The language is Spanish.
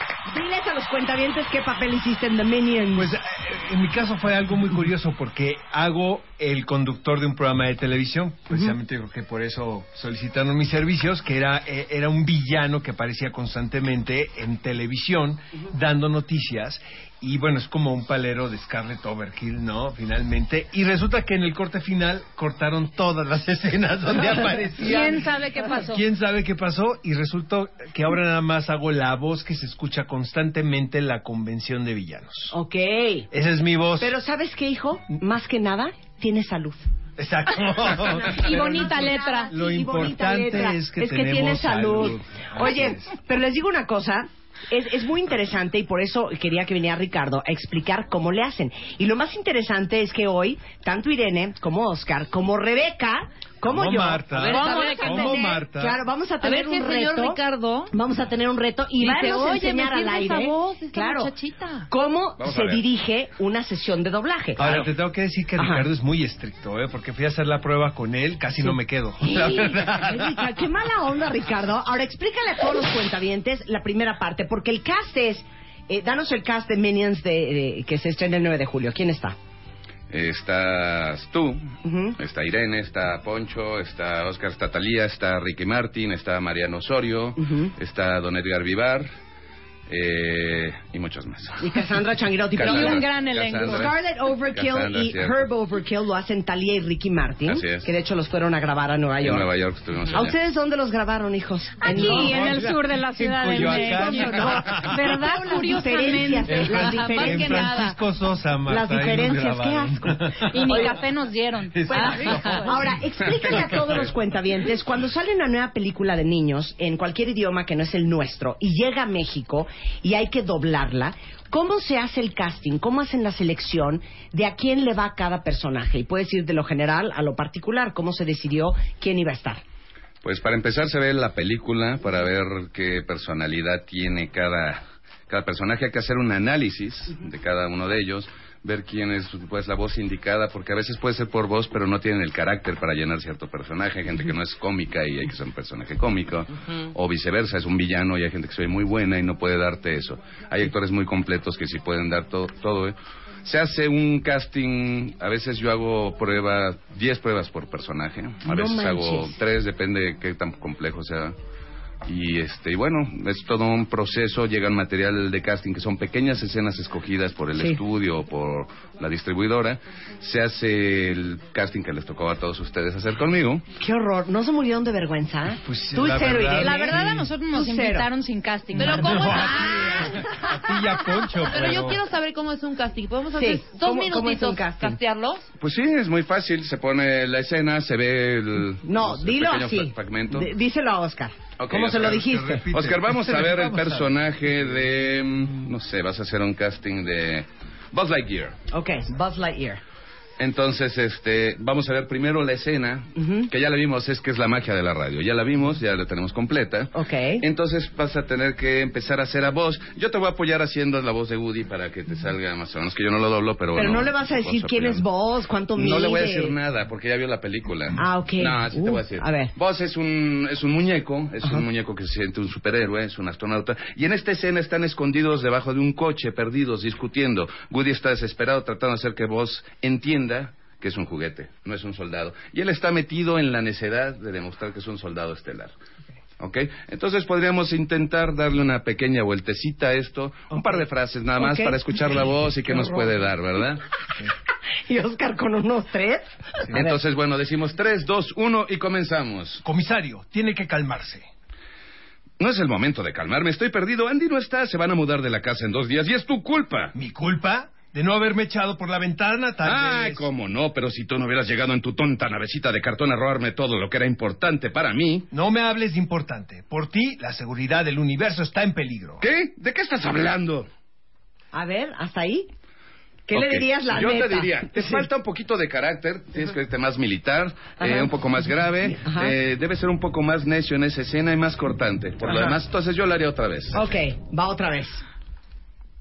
Diles a los cuentavientes qué papel hiciste en The Minions. Pues eh, en mi caso fue algo muy curioso porque hago el conductor de un programa de televisión, precisamente creo que por eso solicitaron mis servicios, que era, eh, era un villano que aparecía constantemente en televisión dando noticias. Y bueno, es como un palero de Scarlett Overkill, ¿no? Finalmente. Y resulta que en el corte final cortaron todas las escenas donde aparecía. ¿Quién sabe qué pasó? ¿Quién sabe qué pasó? Y resultó que ahora nada más hago la voz que se escucha constantemente en la convención de villanos. Ok. Esa es mi voz. Pero ¿sabes qué, hijo? Más que nada, tiene salud. Exacto. Y Pero bonita no- letra. Lo Y bonita importante letra. es que es que tenemos tiene salud. salud. Oye, Así es. pero les digo una cosa. Es, es muy interesante y por eso quería que viniera Ricardo a explicar cómo le hacen. Y lo más interesante es que hoy, tanto Irene como Oscar, como Rebeca, como, Como yo, Marta. a ver, Como vamos a Rebeca. Como tener- Marta. Claro, vamos a A tener ver si un el señor reto. Ricardo Vamos a tener un reto y Dice, vamos "Oye, a me enseñar al sirve esa aire, voz, esta claro, muchachita". cómo Vamos a se ver. dirige una sesión de doblaje. Ahora, te tengo que decir que Ajá. Ricardo es muy estricto, ¿eh? Porque fui a hacer la prueba con él, casi no me quedo. Sí, La verdad. es Rica- Qué mala onda, Ricardo. Ahora explícale a todos los cuentavientes la primera parte, porque el cast es. eh, danos el cast de Minions de, de- que se estrena el 9 de julio. ¿Quién está? Estás tú, Ujú. está Irene, está Poncho, está Oscar Statalía, está Ricky Martin, está Mariano Osorio, Ujú. está Don Edgar Vivar, eh, y muchos más. Y Cassandra Changuirotti. pero- Cassandra, Y un gran elenco. Cassandra. Scarlett Overkill Cassandra, y cierto. Herb Overkill lo hacen Talia y Ricky Martin. Así es. Que de hecho los fueron a grabar a Nueva En York. Nueva York estuvimos ¿A allá. ustedes dónde los grabaron, hijos? Aquí, en el sur de la En Ciudad de Coyoacán. México. No. ¿Verdad? Las Curiosamente. diferencias, las Ajá, más diferencias. que nada. Francisco Sosa, Marta, Las ahí nos diferencias, qué grabaron. Y ni Oye. pues, café nos dieron. Bueno, Ah, hijo, ahora, explícale a todos los cuentavientes, cuando sale una nueva película de niños en cualquier idioma que no es el nuestro y llega a México y hay que doblarla, ¿cómo se hace el casting? ¿Cómo hacen la selección de a quién le va cada personaje? Y puedes ir de lo general a lo particular, ¿cómo se decidió quién iba a estar? Pues para empezar se ve la película para ver qué personalidad tiene cada, cada personaje. Hay que hacer un análisis de cada uno de ellos, ver quién es pues la voz indicada, porque a veces puede ser por voz, pero no tienen el carácter para llenar cierto personaje. Hay gente que no es cómica y hay que ser un personaje cómico, o viceversa, es un villano y hay gente que se ve muy buena y no puede darte eso. Hay actores muy completos que sí pueden dar to- todo. ¿eh? Se hace un casting, a veces yo hago pruebas, 10 pruebas por personaje, a No veces hago manches. tres, depende de qué tan complejo sea. Y este, y bueno, es todo un proceso, llega el material de casting que son pequeñas escenas escogidas por el Sí. estudio o por la distribuidora, se hace el casting que les tocó a todos ustedes hacer conmigo. Qué horror, ¿no se murieron de vergüenza? Tú la cero, verdad- Irene. Pues, La verdad a nosotros nos Tú cero. invitaron sin casting. Pero Marta. ¿cómo es? A ti y a Poncho. Pero yo quiero saber cómo es un casting. ¿Podemos hacer Sí, dos ¿cómo- minutitos cómo es un casting? castearlos? Pues sí, es muy fácil, se pone la escena, se ve el... pues, No, el dilo pequeño así. fra- Fragmento. D- díselo a Oscar. Ok, ¿Cómo se Oscar, lo dijiste? Oscar, vamos a ver el personaje de... mm, No sé, vas a hacer un casting de... Buzz Lightyear. Ok, Buzz Lightyear. Entonces, este, vamos a ver primero la escena, que ya la vimos, es que es la magia de la radio. Ya la vimos, ya la tenemos completa. Ok. Entonces vas a tener que empezar a hacer a voz. Yo te voy a apoyar haciendo la voz de Woody para que te salga más o menos, que yo no lo doblo, pero Pero bueno, no le vas a decir vamos quién es vos, cuánto mide. no le voy a decir nada porque ya vio la película. Ah, ok. No, sí te Uh, voy a decir. a ver. Buzz es un, es un muñeco, es un muñeco que se siente un superhéroe, es un astronauta. Y en esta escena están escondidos debajo de un coche, perdidos, discutiendo. Woody está desesperado tratando de hacer que Buzz entienda que es un juguete, no es un soldado. Y él está metido en la necedad de demostrar que es un soldado estelar. ¿Ok? Entonces podríamos intentar darle una pequeña vueltecita a esto, un par de frases nada más Ok. para escuchar la voz y qué Qué nos horror. puede dar, ¿verdad? Y Oscar con unos tres. Entonces, bueno, decimos 3, 2, 1 y comenzamos. Comisario, tiene que calmarse. No es el momento de calmarme, estoy perdido. Andy no está, se van a mudar de la casa en dos días y es tu culpa. ¿Mi culpa? De no haberme echado por la ventana, tal Ay, vez. cómo no, pero si tú no hubieras llegado en tu tonta navecita de cartón a robarme todo lo que era importante para mí. No me hables de importante. Por ti, la seguridad del universo está en peligro. ¿Qué? ¿De qué estás hablando? A ver, hasta ahí. ¿Qué Ok, le dirías la Yo neta? te diría, te Sí. falta un poquito de carácter, tienes que irte más militar, Ajá. eh, un poco más grave, Ajá. eh, debes ser un poco más necio en esa escena y más cortante. Por lo Ajá. demás, entonces yo lo haría otra vez. Ok, va otra vez.